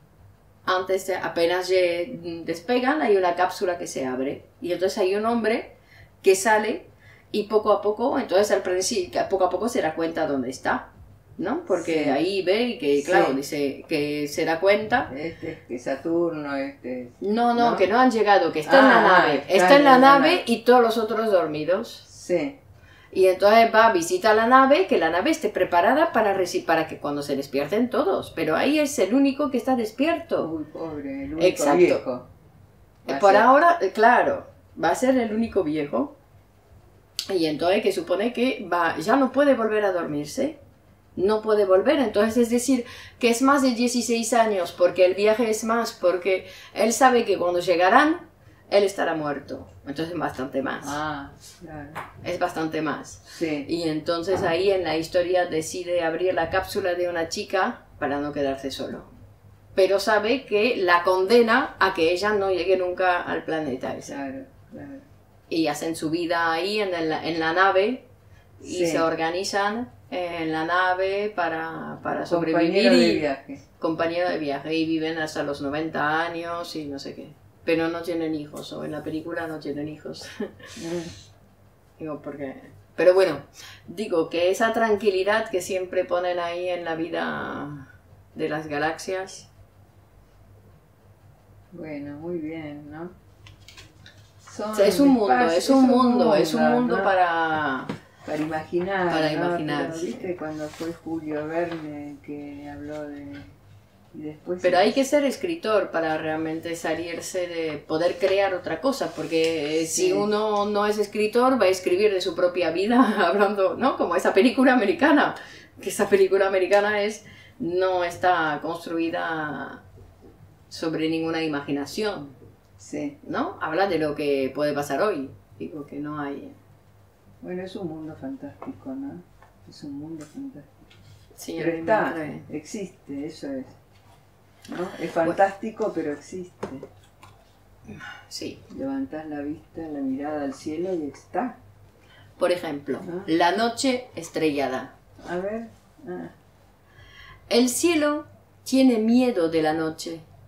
Antes, de- apenas despegan, hay una cápsula que se abre. Y entonces hay un hombre que sale y poco a poco, entonces al principio, poco a poco se da cuenta dónde está, ¿no? Porque Sí. ahí ve y que, claro, Sí. dice que se da cuenta. Este es que Saturno, este es... No, no, ¿No? que no han llegado, que está en la Ah, nave. está Está en la nave nave. y todos los otros dormidos. Sí, Y entonces va, visita la nave, que la nave esté preparada para, para que cuando se despierten todos. Pero ahí es el único que está despierto. Uy, pobre, el único Exacto. viejo. Por ser. ahora, eh, claro, va a ser el único viejo. Y entonces que supone que va, ya no puede volver a dormirse. No puede volver. Entonces es decir, que es más de 16 años, porque el viaje es más, porque él sabe que cuando llegarán, él estará muerto. Entonces es bastante más. Ah, claro. Es bastante más. Sí, Y entonces ahí en la historia decide abrir la cápsula de una chica para no quedarse solo. Pero sabe que la condena a que ella no llegue nunca al planeta ese. claro, claro. Y hacen su vida ahí en la nave y Sí. se organizan en la nave para, para sobrevivir Compañero de y viaje. compañero de viaje y viven hasta los 90 años y no sé qué. Pero no tienen hijos, o en la película no tienen hijos. Digo, porque... Pero bueno, digo que esa tranquilidad que siempre ponen ahí en la vida de las galaxias, Bueno, muy bien, ¿no? Son o sea, es un mundo, es un mundo, es un mundo para... Para imaginar. Para ¿no? imaginar, Pero, sí. ¿Viste cuando fue Julio Verne que habló de. Y después. Pero hay que ser escritor para realmente salirse de poder crear otra cosa, porque eh, si Sí. uno no es escritor va a escribir de su propia vida, hablando, ¿no? Como esa película americana, que esa película americana es no está construida sobre ninguna imaginación, Sí. ¿no? Habla de lo que puede pasar hoy, digo que no hay... Bueno, es un mundo fantástico, ¿no? Es un mundo fantástico. Sí, Pero está, existe, eso es. ¿no? Es fantástico, pero existe. Sí. Levantás la vista, la mirada al cielo y está. Por ejemplo, la noche estrellada. A ver. Ah, El cielo tiene miedo de la noche,